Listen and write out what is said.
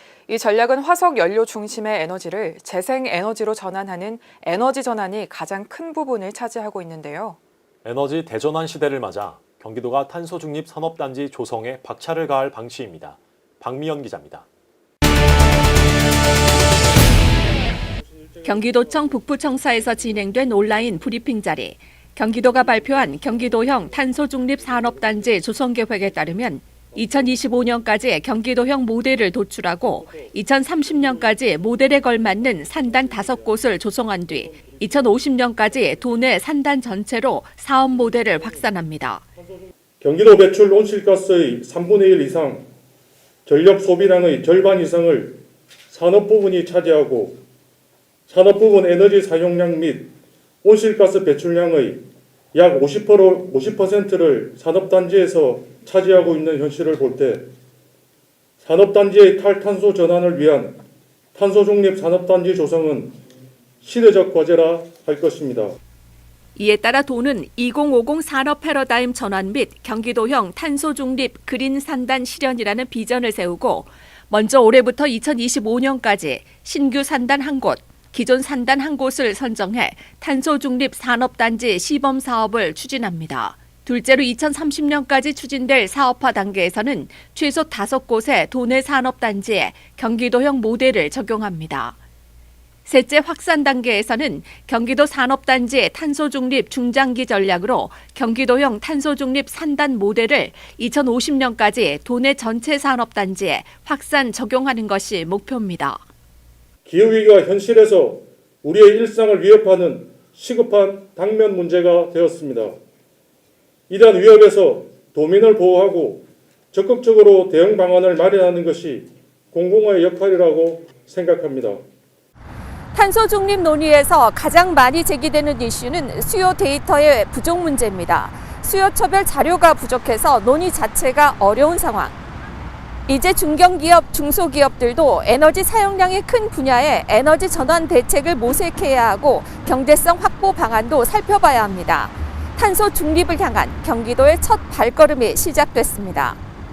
이 전략은 화석 연료 중심의 에너지를 재생 에너지로 전환하는 에너지 전환이 가장 큰 부분을 차지하고 있는데요. 에너지 대전환 시대를 맞아 경기도가 탄소 중립 산업단지 조성에 박차를 가할 방침입니다. 박미연 기자입니다. 경기도청 북부청사에서 진행된 온라인 브리핑 자리. 경기도가 발표한 경기도형 탄소중립 산업단지 조성 계획에 따르면 2025년까지 경기도형 모델을 도출하고 2030년까지 모델에 걸맞는 산단 5곳을 조성한 뒤 2050년까지 도내 산단 전체로 사업 모델을 확산합니다. 경기도 배출 온실가스의 3분의 1 이상, 전력 소비량의 절반 이상을 산업 부분이 차지하고 산업 부분 에너지 사용량 및 온실가스 배출량의 약 50%, 50%를 산업단지에서 차지하고 있는 현실을 볼 때 산업단지의 탈탄소 전환을 위한 탄소중립 산업단지 조성은 시대적 과제라 할 것입니다. 이에 따라 도는 2050 산업 패러다임 전환 및 경기도형 탄소 중립 그린 산단 실현이라는 비전을 세우고 먼저 올해부터 2025년까지 신규 산단 한 곳, 기존 산단 한 곳을 선정해 탄소 중립 산업단지 시범 사업을 추진합니다. 둘째로 2030년까지 추진될 사업화 단계에서는 최소 다섯 곳의 도내 산업단지에 경기도형 모델을 적용합니다. 셋째 확산 단계에서는 경기도 산업단지 탄소 중립 중장기 전략으로 경기도형 탄소 중립 산단 모델을 2050년까지 도내 전체 산업단지에 확산 적용하는 것이 목표입니다. 기후위기가 현실에서 우리의 일상을 위협하는 시급한 당면 문제가 되었습니다. 이러한 위협에서 도민을 보호하고 적극적으로 대응 방안을 마련하는 것이 공공의 역할이라고 생각합니다. 탄소 중립 논의에서 가장 많이 제기되는 이슈는 수요 데이터의 부족 문제입니다. 수요처별 자료가 부족해서 논의 자체가 어려운 상황. 이제 중견기업, 중소기업들도 에너지 사용량이 큰 분야의 에너지 전환 대책을 모색해야 하고 경제성 확보 방안도 살펴봐야 합니다. 탄소 중립을 향한 경기도의 첫 발걸음이 시작됐습니다.